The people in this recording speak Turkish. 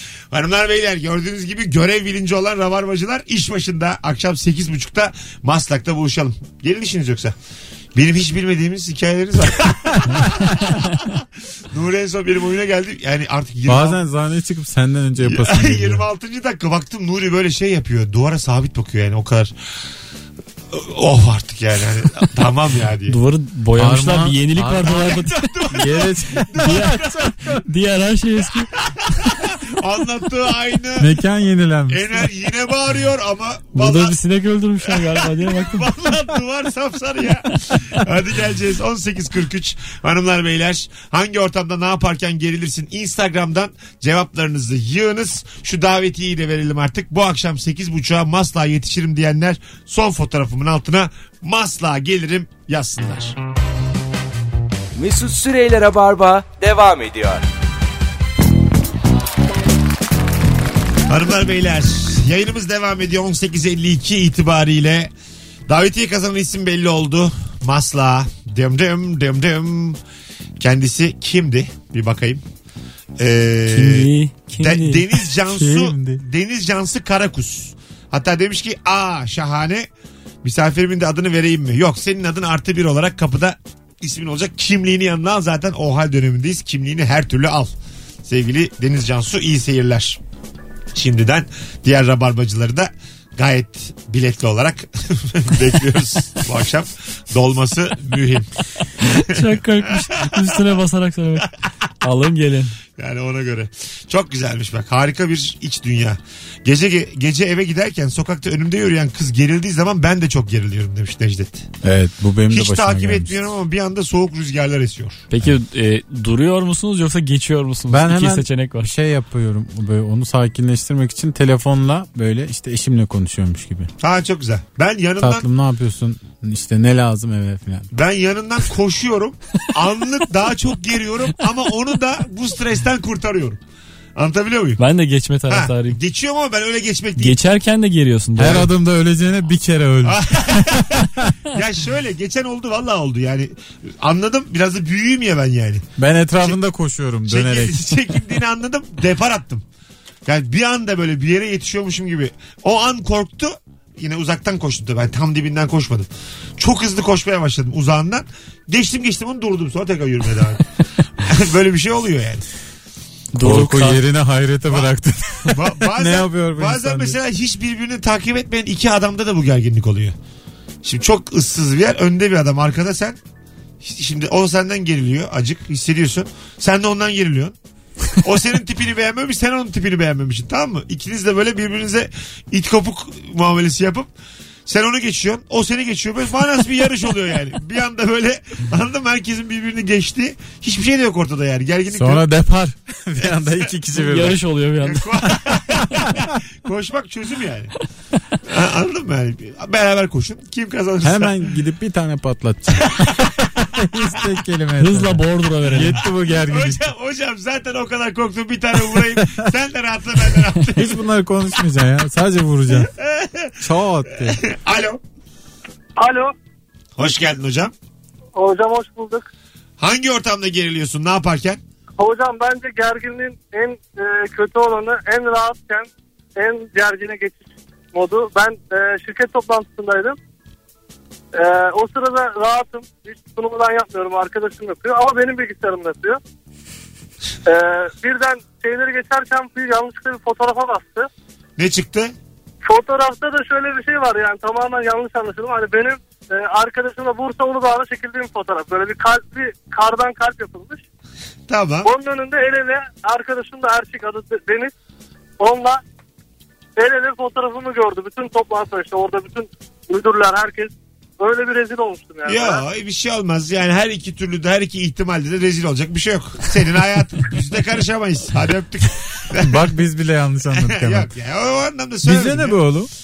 Hanımlar beyler gördüğünüz gibi görev bilinci olan rabarbacılar iş başında akşam 8.30'da Maslak'ta buluşalım. Gelin işiniz yoksa. Benim hiç bilmediğimiz hikayeleriniz var. Nuri en son benim oyuna geldi. Yani artık 20 Bazen sahneye çıkıp senden önce yapasın geliyor. 26. dakika baktım Nuri böyle şey yapıyor. Duvara sabit bakıyor yani o kadar. Of artık yani. Hani, tamam ya diye. Duvarı boyamışlar. Parmağın- bir yenilik var Parmağın- duvarda. Yere- diğer, diğer her şey eski. Anlattığı aynı. Mekan yenilenmiş. Ener yine bağırıyor ama Burada vallahi, bir sinek öldürmüşler galiba diye baktım. vallahi duvar sapsarı ya. Hadi geleceğiz. 18.43 hanımlar beyler. Hangi ortamda ne yaparken gerilirsin? Instagram'dan cevaplarınızı yığınız. Şu davetiyeyi de verelim artık. Bu akşam 8.30'a masla yetişirim diyenler son fotoğrafımın altına masla gelirim yazsınlar. Mesut Süreyler'e barba devam ediyor. Hanımlar beyler yayınımız devam ediyor 18.52 itibariyle. Davetiye kazanan isim belli oldu. Masla. Dım dım dım dım. Kendisi kimdi? Bir bakayım. Ee, Kimdi? Kimdi? De- Deniz Cansu Kimdi? Deniz Cansu Karakus. Hatta demiş ki aa şahane misafirimin de adını vereyim mi? Yok senin adın artı bir olarak kapıda ismin olacak. Kimliğini yanına al zaten o hal dönemindeyiz. Kimliğini her türlü al. Sevgili Deniz Cansu iyi seyirler. Şimdiden diğer rabarbacıları da gayet biletli olarak bekliyoruz bu akşam. Dolması mühim. Çok korkmuş. Üstüne basarak söylemek. Alın gelin. Yani ona göre. Çok güzelmiş bak. Harika bir iç dünya. Gece ge- gece eve giderken sokakta önümde yürüyen kız gerildiği zaman ben de çok geriliyorum demiş Necdet. Evet bu benim de Hiç başıma takip gelmiş. etmiyorum ama bir anda soğuk rüzgarlar esiyor. Peki e, duruyor musunuz yoksa geçiyor musunuz? Ben İki hemen seçenek var. Şey yapıyorum böyle onu sakinleştirmek için telefonla böyle işte eşimle konuşuyormuş gibi. Ha çok güzel. Ben yanından Tatlım ne yapıyorsun? İşte ne lazım eve falan. ben yanından koşuyorum. Anlık daha çok geriyorum ama onu da bu stresten kurtarıyorum. Anlatabiliyor muyum? Ben de geçme Ha, taraftarıyım. geçiyor mu ben öyle geçmek değil. Geçerken de geriyorsun. Her doğru. adımda öleceğine bir kere öl. Ah. ya şöyle geçen oldu valla oldu yani. Anladım biraz da büyüğüm ya ben yani. Ben etrafında koşuyorum dönerek. Çekil- çekildiğini anladım. Depar attım. Yani bir anda böyle bir yere yetişiyormuşum gibi. O an korktu. Yine uzaktan koştum tabii. Ben tam dibinden koşmadım. Çok hızlı koşmaya başladım uzağından. Geçtim geçtim onu durdum. Sonra tekrar yürümeye devam ettim. böyle bir şey oluyor yani. Doruk Korku Kan- yerine hayrete Ah. bıraktın. Ba- bazen, Ne yapıyor bu Bazen insan mesela hiç birbirini takip etmeyen iki adamda da bu gerginlik oluyor. Şimdi çok ıssız bir yer. Önde bir adam arkada sen. Şimdi o senden geriliyor acık hissediyorsun. Sen de ondan geriliyorsun. O senin tipini beğenmemiş sen onun tipini beğenmemişsin tamam mı? İkiniz de böyle birbirinize it kopuk muamelesi yapıp sen onu geçiyorsun o seni geçiyor böyle manasız bir yarış oluyor yani. Bir anda böyle anladın mı herkesin birbirini geçtiği hiçbir şey de yok ortada yani gerginlik yok. Sonra depar. bir anda iki kişi birden. Yarış oluyor bir anda. Koşmak çözüm yani. Ha, Anladın mı yani? Beraber koşun. Kim kazanırsa. Hemen gidip bir tane patlatacağım. Hiç tek kelime etmeden. Hızla bordura verelim. Yetti bu gerginlik. Hocam, hocam zaten o kadar korktum bir tane vurayım. Sen de rahatla ben de rahatlayayım. Hiç bunları konuşmayacaksın ya. Sadece vuracaksın. Çat diye. Alo. Alo. Hoş geldin hocam. Hocam hoş bulduk. Hangi ortamda geriliyorsun ne yaparken? Hocam bence gerginliğin en e, kötü olanı en rahatken en gergine geçiş modu. Ben e, şirket toplantısındaydım. E, o sırada rahatım. Hiç sunumu ben yapmıyorum. Arkadaşım yapıyor. Ama benim bilgisayarım yapıyor. E, birden şeyleri geçerken bir yanlışlıkla bir fotoğrafa bastı. Ne çıktı? Fotoğrafta da şöyle bir şey var yani tamamen yanlış anlaşılma. Hani benim e, arkadaşımla Bursa Uludağ'da çekildiğim fotoğraf. Böyle bir kalpli kardan kalp yapılmış. Tamam. Onun önünde el ele arkadaşım da erkek adı De- Deniz. Onunla el ele fotoğrafımı gördü. Bütün toplantı işte orada bütün müdürler herkes. Öyle bir rezil olmuştum yani. Ya bir şey olmaz yani her iki türlü de her iki ihtimalde de rezil olacak bir şey yok. Senin hayatın yüzde karışamayız. Hadi öptük. Bak biz bile yanlış anladık hemen. yok ya o anlamda söylemedim. Bize ya. ne bu oğlum?